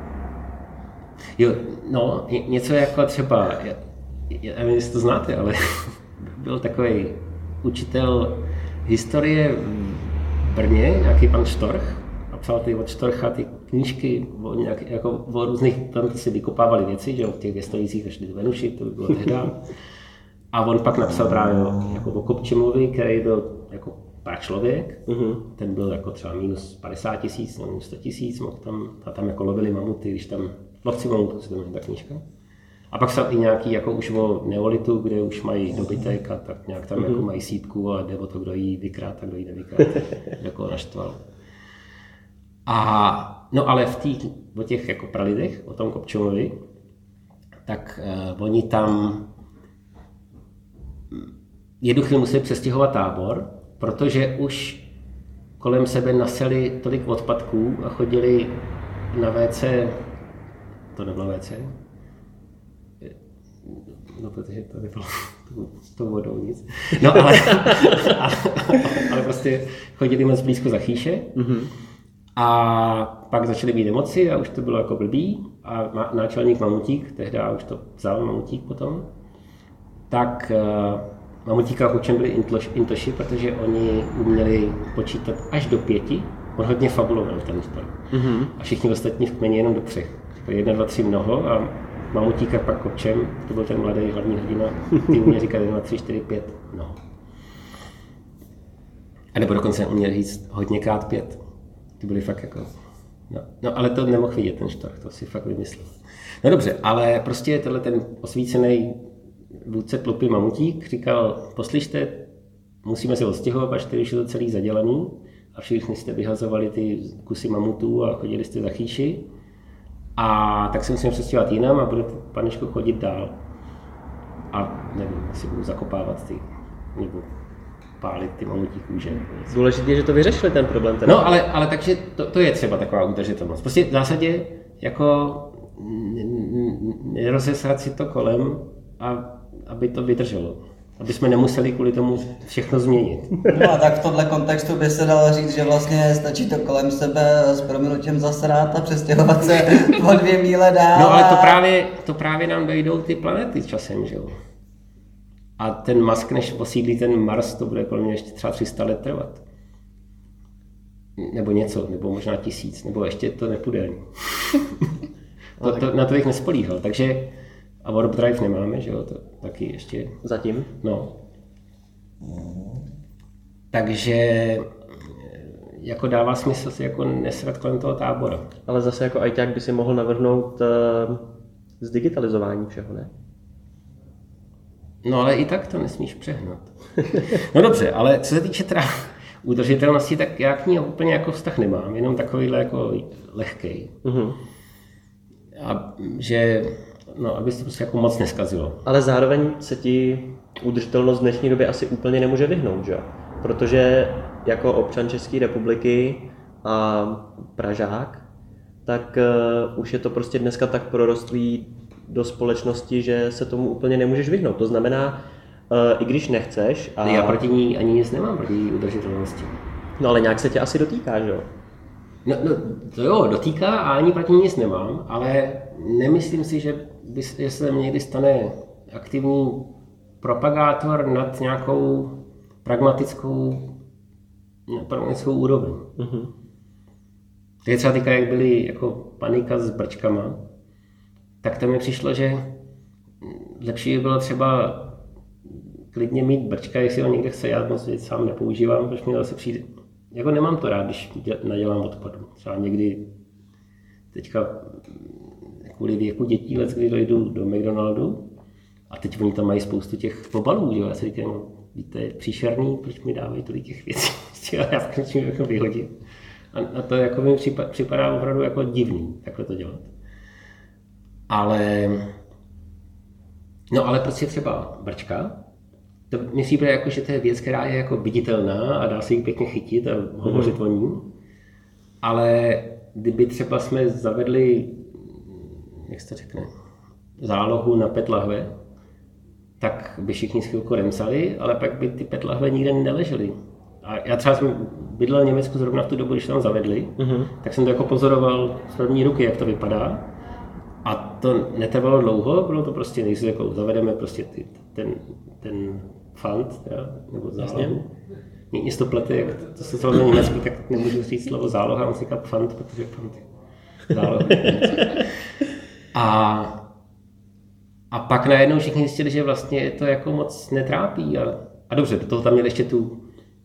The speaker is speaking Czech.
Jo, no, ně- něco jako třeba, já, já nevím, jestli to znáte, ale byl takový učitel historie v Brně, nějaký pan Štorch, psal ty od Štorcha ty knížky o, nějak, jako o různých, tam si vykopávali věci, že jo, v těch věstojících zašli do Venuši, to by bylo tehdy. A on pak napsal právě o- jako o Kopčimovi, který byl jako pár člověk, Mhm. ten byl jako třeba minus 50 tisíc, nebo minus 100 tisíc, mohl tam, a tam jako lovili mamuty, když tam, lovci mamutů se to ta knížka. A pak jsou i nějaký jako už o neolitu, kde už mají dobytek a tak nějak tam jako mají sípku a jde o to, kdo jí vykrát a kdo jí nevykrát, jako naštval. A, no ale v tý, o těch jako pralidech, o tom Kopčomovi, tak uh, oni tam jednu chvíli museli přestěhovat tábor, protože už kolem sebe naseli tolik odpadků a chodili na WC, to nebylo WC, no protože to nebylo s tou vodou nic. No ale, ale, ale prostě chodili moc blízko za chýše mm-hmm. A pak začaly být nemoci a už to bylo jako blbý a náčelník Mamutík, tehdy už to vzal Mamutík potom, tak uh, Mamutíka a Hučem byli intoši, protože oni uměli počítat až do pěti, on hodně fabuloval ten sport. Mm-hmm. A všichni ostatní v kmeni jenom do třech. Jedna, dva, tři mnoho a Mamutíka pak Kopčem, to byl ten mladý hlavní hrdina, ty uměl říkat 1, 3, 4, 5, no. A nebo dokonce uměl říct hodně krát pět. Ty byly fakt jako... No, no ale to nemohl vidět ten štorch, to si fakt vymyslel. No dobře, ale prostě tenhle ten osvícený vůdce tlupy Mamutík říkal, poslyšte, musíme se odstěhovat, až když je to celý zadělaný a všichni jste vyhazovali ty kusy mamutů a chodili jste za chýši a tak se musím přestěhovat jinam a budu panečku chodit dál. A nevím, asi budu zakopávat ty, nebo pálit ty mamutí kůže. Důležité je, že to vyřešili ten problém. Teda. No, ale, ale takže to, to, je třeba taková udržitelnost. Prostě v zásadě jako nerozesrat si to kolem, a, aby to vydrželo aby jsme nemuseli kvůli tomu všechno změnit. No a tak v tomhle kontextu by se dalo říct, že vlastně stačí to kolem sebe s prominutím zasrát a přestěhovat se o dvě míle dál. No ale to právě, to právě nám dojdou ty planety časem, že jo. A ten Musk, než posídlí ten Mars, to bude kolem mě ještě třeba 300 let trvat. Nebo něco, nebo možná tisíc, nebo ještě to nepůjde ani. to, to, na to bych nespolíhal, takže a Warp Drive nemáme, že jo, to taky ještě. Zatím? No. Takže jako dává smysl si jako nesrat kolem toho tábora. Ale zase jako ajťák by si mohl navrhnout uh, zdigitalizování všeho, ne? No ale i tak to nesmíš přehnat. No dobře, ale co se týče teda udržitelnosti, tak já k ní úplně jako vztah nemám, jenom takovýhle jako lehkej. Uh-huh. A že no, aby se to prostě jako moc neskazilo. Ale zároveň se ti udržitelnost v dnešní době asi úplně nemůže vyhnout, že? Protože jako občan České republiky a Pražák, tak uh, už je to prostě dneska tak prorostlý do společnosti, že se tomu úplně nemůžeš vyhnout. To znamená, uh, i když nechceš... A... Já proti ní ani nic nemám, proti udržitelnosti. No ale nějak se tě asi dotýká, že jo? No, no to jo, dotýká a ani proti ní nic nemám, ale nemyslím si, že že se někdy stane aktivní propagátor nad nějakou pragmatickou, pragmatickou úroveň. Mm-hmm. je třeba týká, jak byly jako panika s brčkama, tak to mi přišlo, že lepší by bylo třeba klidně mít brčka, jestli ho někde chce, já moc věc sám nepoužívám, protože mi zase přijde. Jako nemám to rád, když nadělám odpadu. Třeba někdy teďka kvůli věku dětí, let, kdy dojdu do McDonaldu a teď oni tam mají spoustu těch pobalů, že? já si říkám, víte, je příšerný, proč mi dávají tolik těch věcí, já musím jako vyhodit. A, a to jako mi připadá opravdu jako divný, takhle to dělat. Ale, no ale prostě třeba brčka, to mi přijde jako, že to je věc, která je jako viditelná a dá se ji pěkně chytit a hovořit mm. o ní. Ale kdyby třeba jsme zavedli jak se to řekne, zálohu na PET lahve, tak by všichni chvilku remsali, ale pak by ty PET lahve nikde neležely. A já třeba jsem bydlel v Německu zrovna v tu dobu, když tam zavedli, uh-huh. tak jsem to jako pozoroval z první ruky, jak to vypadá. A to netrvalo dlouho, bylo to prostě nejsi jako zavedeme prostě ty, ten, ten fund, teda, nebo zálohu. Mě to plete, jak to se to německy, tak nemůžu říct slovo záloha, on si říká fund, protože fund je záloha. A, a pak najednou všichni zjistili, že vlastně to jako moc netrápí. A, a dobře, do toho tam měli ještě tu,